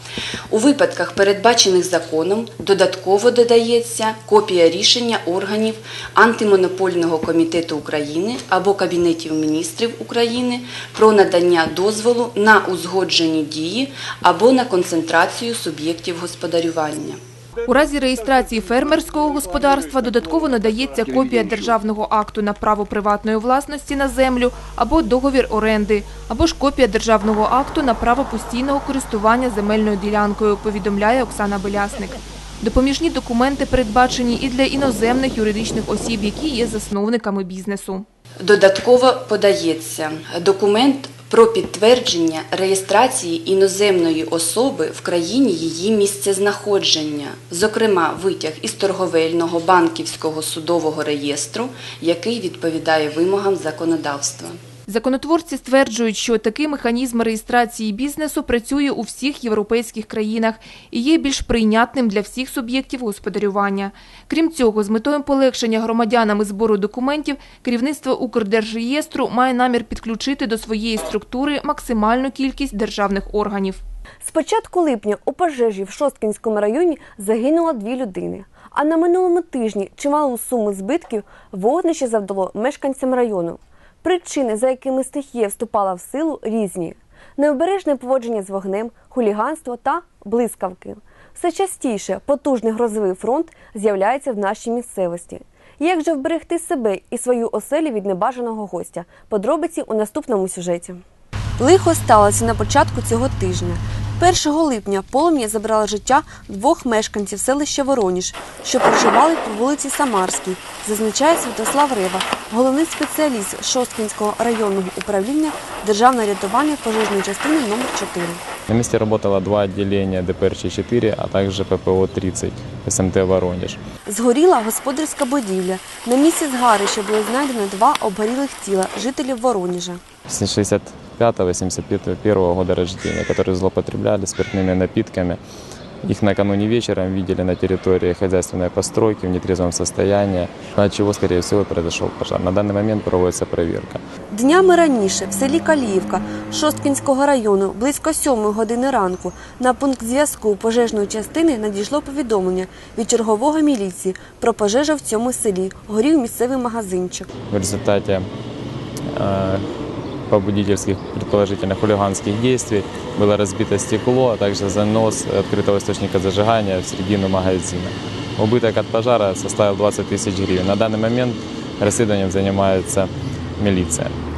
У випадках, передбачених законом, додатково додається копія рішення органів Антимонопольного комітету України або Кабінетів міністрів України про надання дозволу на узгоджені дії або на концентрацію суб'єктів господарювання. У разі реєстрації фермерського господарства додатково надається копія державного акту на право приватної власності на землю або договір оренди, або ж копія державного акту на право постійного користування земельною ділянкою, повідомляє Оксана Белясник. Допоміжні документи передбачені і для іноземних юридичних осіб, які є засновниками бізнесу. Додатково подається документ про підтвердження реєстрації іноземної особи в країні її місцезнаходження, зокрема витяг із торговельного банківського судового реєстру, який відповідає вимогам законодавства. Законотворці стверджують, що такий механізм реєстрації бізнесу працює у всіх європейських країнах і є більш прийнятним для всіх суб'єктів господарювання. Крім цього, з метою полегшення громадянами збору документів, керівництво Укрдержреєстру має намір підключити до своєї структури максимальну кількість державних органів. З початку липня у пожежі в Шосткінському районі загинуло дві людини. А на минулому тижні чималу суму збитків вогнище завдало мешканцям району. Причини, за якими стихія вступала в силу, різні: необережне поводження з вогнем, хуліганство та блискавки. Все частіше потужний грозовий фронт з'являється в нашій місцевості. Як же вберегти себе і свою оселю від небажаного гостя? Подробиці у наступному сюжеті. Лихо сталося на початку цього тижня. 1 липня полум'я забрала життя двох мешканців селища Вороніж, що проживали по вулиці Самарській, зазначає Святослав Рива, головний спеціаліст Шосткінського районного управління державної рятування пожежної частини номер 4 На місці працювало два відділення ДПР-4, а також ППО-30 СМТ Вороніж. Згоріла господарська будівля. На місці згарища було знайдено два обгорілих тіла жителів Вороніжа. 85-81 года рождения, которые злоупотребляли спиртными напитками. Их накануне вечером видели на территории хозяйственной постройки в нетрезвом состоянии, от чего, скорее всего, произошел пожар. На данный момент проводится проверка. Днями раніше в селі Каліївка Шосткінського району близько 7 години ранку на пункт зв'язку пожежної частини надійшло повідомлення від чергового міліції про пожежу в цьому селі. Горів місцевий магазинчик. В результаті е, побудительских, предположительно хулиганских действий. Было разбито стекло, а также занос открытого источника зажигания в середину магазина. Убыток от пожара составил 20 тысяч гривен. На данный момент расследованием занимается милиция.